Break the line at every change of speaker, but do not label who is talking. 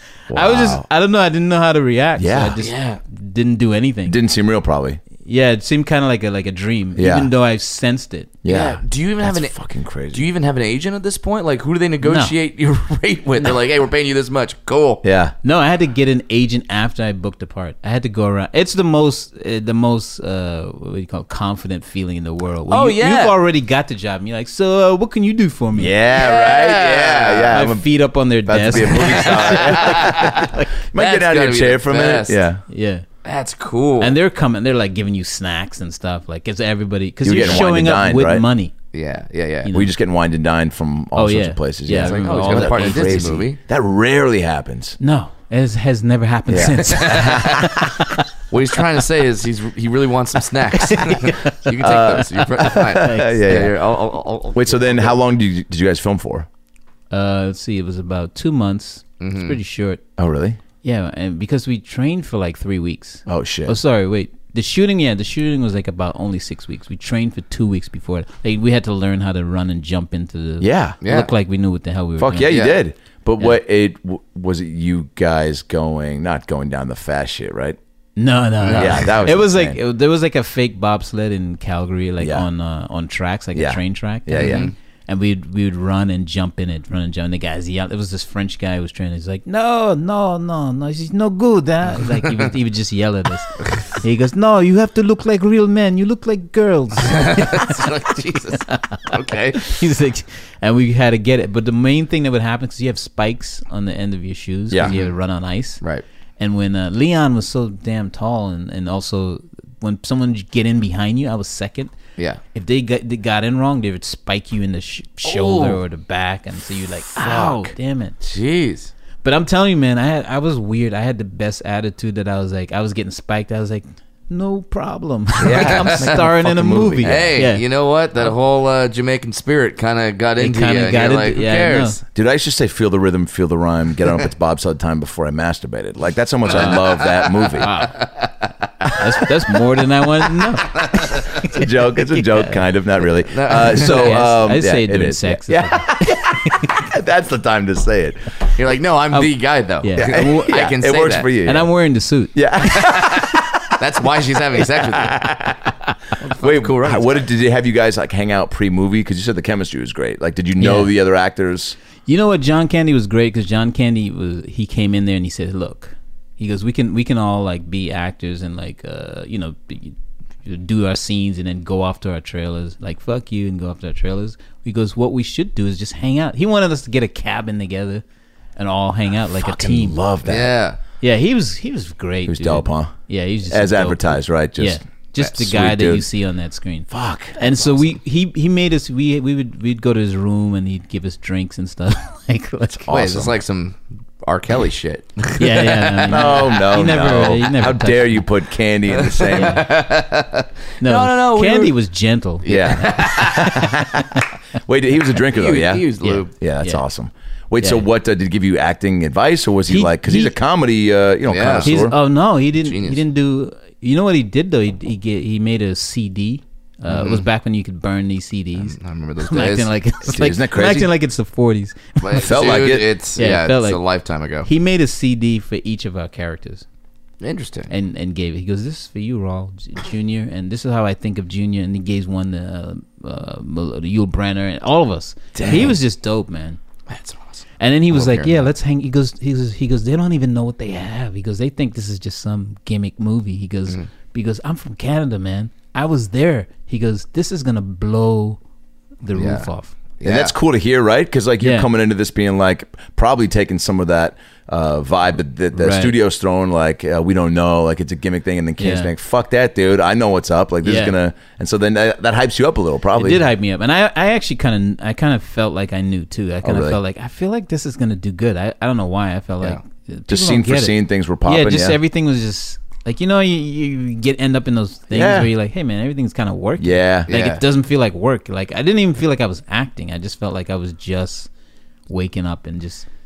I was just,
oh, Wow.
I don't know, I didn't know how to react. so
Yeah.
I just
Yeah.
didn't do anything.
Didn't seem real, probably.
yeah, it seemed kind of like a like a dream,
Yeah.
even though I sensed it.
Yeah.
Do you even have an
That's fucking crazy.
Do you even have an agent at this point? Like, who do they negotiate your rate with? They're like, hey, we're paying you this much. Cool.
yeah.
No, I had to get an agent after I booked the part. I had to go around. It's the most, uh, the most, uh, what do you call, it? confident feeling in the world. When
Oh,
you,
yeah.
you've already got the job. And you're like, so uh, what can you do for me?
Yeah, right? Yeah, yeah.
my
I'm
feet up on their
about
desk.
to be a movie star. Might get
That's
out of
gotta
your
be
chair
the
for a minute.
best.
Yeah.
yeah,
That's cool.
and they're coming. They're like giving you snacks and stuff. Like it's everybody because
You were
you're
getting wine
showing
and
up
dine,
with
right?
money.
yeah, yeah, yeah.
We're just getting wined and dined from all
Oh,
sorts
yeah.
of places.
Yeah,
It's
I
like,
remember
oh,
all
he's got
that
a part in a
being
Disney
crazy.
movie. That rarely happens.
No, it has never happened
Yeah.
since.
What he's trying to say is he's he really wants some snacks. you can take those. You're fine.
yeah, yeah.
here, I'll- I'll- I'll- I'll-
Wait, so then how long did you, did you guys film for?
uh, let's see, it was about two months. It's pretty short.
Oh, really?
Yeah, and because we trained for like three weeks.
Oh, shit.
Oh, sorry. Wait. The shooting, yeah, the shooting was like about only six weeks. We trained for two weeks before. Like we had to learn how to run and jump into the.
Yeah.
Yeah.
Look like we knew what the hell we were.
Fuck yeah,
doing.
you
Yeah.
did. But what it w- was it you guys going not going down the fast shit, right?
No, no, no.
Yeah, that was
it was
insane.
like it, there was like a fake bobsled in Calgary, like
Yeah.
on uh, on tracks, like
Yeah.
a train track.
Yeah, yeah. Mhm.
And we'd we would run and jump in it, run and jump. And the guys yelled. It was this French guy who was training. He's like, "No, no, no, no, this is no good." Huh? Like he would, he would just yell at us. he goes, "No, you have to look like real men. You look like girls."
Jesus. Okay.
He's like, and we had to get it. But the main thing that would happen because you have spikes on the end of your shoes. 'cause
Yeah.
You have to run on ice.
Right.
And when uh, Leon was so damn tall, and, and also when someone would get in behind you, I was second.
Yeah.
If they got, they got in wrong, they would spike you in the sh- shoulder
Oh.
or the back, and so you're like, "Ow, damn it!"
Jeez.
But I'm telling you, man, I had I was weird. I had the best attitude that I was like, I was getting spiked. I was like, "No problem. like, I'm starring in a movie.
Hey,
Yeah.
you know what? That whole uh, Jamaican spirit kind of got into you.
kinda
And
got
you're
into-
like, who
yeah, I
cares?
know.
Dude, I used to say feel the rhythm, feel the rhyme, get on up, it's bobsled time before I masturbated. Like that's how much I love that movie.
that's that's more than I wanted to know."
It's a joke. It's a joke, kind of, not really. Uh, so
Yes,
um,
I say
yeah,
during
is.
sex.
Yeah. Yeah. that's the time to say it.
You're like, no, I'm the guy though.
Oh, yeah.
I
Yeah,
can
it
say
works
that.
for you.
And I'm wearing the suit.
yeah.
That's why she's having sex with you.
Wait, cool. What did, did they have you guys like hang out pre-movie? Because you said the chemistry was great. Like, did you know
Yeah.
the other actors?
You know what? John Candy was great because John Candy was he came in there and he said, "Look, he goes, we can we can all like be actors and like uh you know be, do our scenes and then go off to our trailers. Like fuck you and go off to our trailers." He goes, "What we should do is just hang out." He wanted us to get a cabin together and all hang out like a team.
Love that.
Yeah.
yeah, he was he was great. He
was dope, huh?
Yeah, he was just
As
dope.
advertised, right? Just,
yeah, just the
Sweet
guy that you
dude.
see on that screen. Fuck. And so we he he made us we we would we'd go to his room and he'd give us drinks and stuff like like
Wait, is this like some R. Kelly shit?
yeah yeah no,
Oh no,
He never-
no!
he never
How
touched
dare you put candy in the same?
no
No, no, no, we
Candy
were-
was gentle.
Yeah. Wait, he was a drinker though.
He-
Yeah,
he used
Yeah.
lube.
Yeah, that's
Yeah.
awesome. Wait, so
Yeah.
what uh, did he give you acting advice, or was he,
He-
like because he's
he-
a comedy, uh, you know,
Yeah.
connoisseur?
He's oh no he didn't
Genius.
he didn't do you know what he did though he he get, he made a CD. Uh, It was back when you could burn these CDs.
I remember those
I'm
days.
acting like it's
Dude,
like
isn't Mm-hmm. Um, that
I'm
crazy?
acting like it's the 40s.
But,
Felt like
dude,
it.
It's
Yeah,
yeah,
it
it's
felt
a
like-
lifetime ago.
He made a CD for each of our characters.
Interesting.
and and gave it. He goes, "This is for you, Raul J- Junior, and this is how I think of Junior." And he gave one to uh, uh, Mel- to Yul Brenner and all of us. He was just dope, man.
That's awesome.
And then he was
love
like,
hearing
"Yeah, let's hang." He goes, "He goes, he goes. They don't even know what they have." He goes, "They think this is just some gimmick movie." He goes,
Mm-hmm.
"Because I'm from Canada, man. I was there." He goes, "This is gonna blow the roof off."
And that's cool to hear, right? Because like you're
Yeah.
coming into this being like probably taking some of that uh, vibe that the, the
Right.
studio's thrown. Like uh, we don't know, like it's a gimmick thing, and then Kim's
Yeah.
being like, "Fuck that, dude! I know what's up." Like this
Yeah.
is gonna, and so then uh, that, that hypes you up a little,
It
probably.
did hype me up, and I, I actually kind of, I kind of felt like I knew too. I kind of
really?
felt like I feel like this is gonna do good. I, I don't know why I felt like uh, people
Just
don't
scene for
get it.
scene, things were popping.
Yeah, just everything was just like you know you, you get end up in those things
Yeah.
where you're like, hey man, everything's kind of working.
Yeah.
like
Yeah.
it doesn't feel like work. Like I didn't even feel like I was acting. I just felt like I was just waking up and just